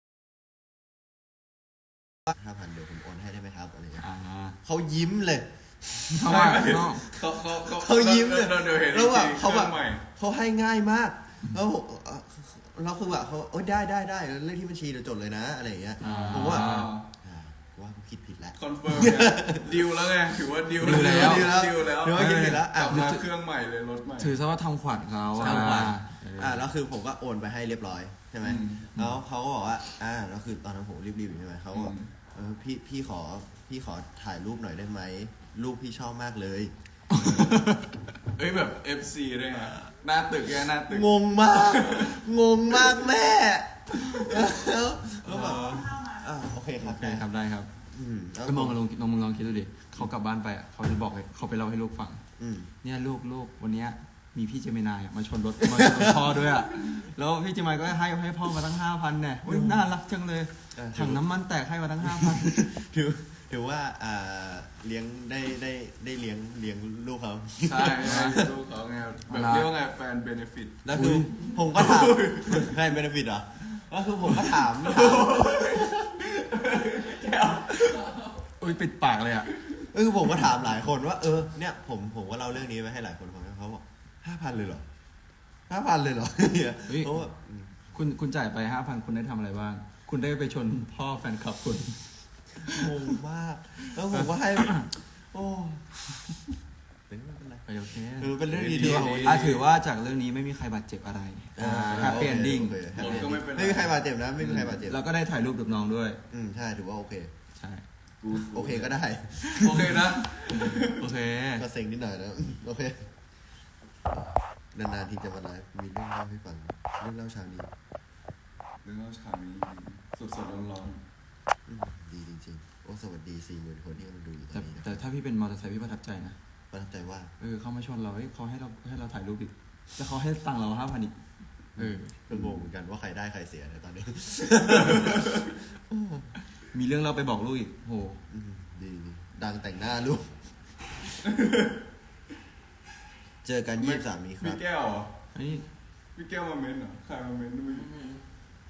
ห้าพันเดี๋ยวผมโอนให้ได้ไหมครับอะไรเงี้ยอ่าเขายิ้มเลย เพราะว่าเนาะเขาเขาเขายิ้มเลยเราเดี๋ยวเห็นแล้วแบบอีกทีเขาแบบครื่องใหม่เขาให้ง่ายมากแล้วผมเอ่อเราคือแบบเขาโอ้ยได้ได้ได้เลขที่บัญชีเดี๋ยวจดเลยนะอะไรอย่างเงี้ยอ่าผมว่าอ่าอ่ากูว่ากูคิดผิดแล้วคอนเฟิร์มเนี่ยดิวแล้วไงถือว่าดิวดิวแล้วดิวแล้วดิวแล้วถือว่าคิดผิดแล้วกอะลับมาเครื่องใหม่เลยรถใหม่ถือซะว่าทำขวัญเขาทำขวัญเออออ่าแล้วคือผมก็โอนไปให้เรียบร้อยใช่ไหมอืมแล้วเขาก็บอกว่าอ่าแล้วคือตอนนั้นผมรีบๆอยู่ใช่ไหมเขาก็บอกอืม เออพี่พี่ขอพี่ขอถ่ายรูปหน่อยได้ไหมรูปพี่ชอบมากเลย เอ้ยแบบ FC ด้วยไงหน้าตึกไงหน้าตึกงงมาก งงมากแม่แล้วแล้วแบบอ่าโอเคครับโอเคครับได้ครับอืมแล้วแล้วมองลองลองมึงลองคิดดูดิเขากลับบ้านไปอะเขาจะบอกให้เขาไปเล่าให้ลูกฟัง อืม เนี่ยลูกลูกวันเนี้ย มีพี่เจมินายอะมาชนรถมาชนพ่อด้วยอะ แล้วพี่เจมินายก็ให้ให้พ่อมาตั้งห้าพันเนี่ยอุ๊ยน่ารักจังเลยเออ ถังน้ำมันแตกให้มาตั้งห้าพัน ถือถือว่าอ่าเลี้ยงได้ได้ได้เลี้ยงเลี้ยงลูกเขา ใช่ใช่ลูกเขาไงแบบเรียกว่าไงแฟนเบนฟิต แล้วคือผมก็ถามให้เบนฟิตเหรอแล้วคือผมก็ถามถามอุ้ยปิดปากเลยอะเออผมก็ถามหลายคนว่าเออเนี่ยผมผมก็เล่าเรื่องนี้ไปให้หลายคนฟังเขาบอกห้า พันเลยเหรอห้าพันเลยเหรอเนี่ยเฮ้ย เพราะว่าอืมคุณคุณจ่ายไปห้าพันคุณได้ทำอะไรบ้าง คุณได้ไปชนพ่อแฟนคลับคุณ งงมาก แล้วผมก็ให้ โอ้ไม่เป็นไรโอเคเออเป็นเรื่องดีที่ว่าอะถือว่าจากเรื่องนี้ไม่มีใครบาดเจ็บอะไรอ่าแฮปปี้เอนดิ้งโค happy ผมก็ไม่เป็นไร ไม่มีใครบาดเจ็บนะไม่มีใครบาดเจ็บแล้วก็ได้ถ่ายรูปกับน้องด้วย อืมใช่ถือว่าโอเค ใช่ โอเคก็ได้ โอเคนะ โอเค ก็เซ็งนิดหน่อยนะ โอเค นานๆทีจะมาไลฟ์มีเรื่องเล่าให้ฟังเรื่องเล่าเช้านี้เรื่องเล่าเช้านี้สดสดๆร้อนอืมดีจริงๆโอ้สวัสดีสี่หมื่นคนที่กำลังดูอยู่ตอแต่นนี้นะแต่ถ้าพี่เป็นมอเตอร์ไซค์พี่ประทับใจนะ ประทับใจว่าเออเขามาชวนเราเฮ้ยเขาให้เราให้เราถ่ายรูปอีกแล้วเขาให้ตังค์เราห้าพันอีกเออก็งงเหมือนกันว่าใครได้ใครเสียในตอนนี้ มีเรื่องเราไปบอกลูกอีกโห อืมดีดีดังแต่งหน้าลูก เจอกันยี่สิบสามนี้คๆมีรับแก้วเหรอเฮ้ยมีแก้วมาเม้นเหรอใครมาเม้นไม่รู้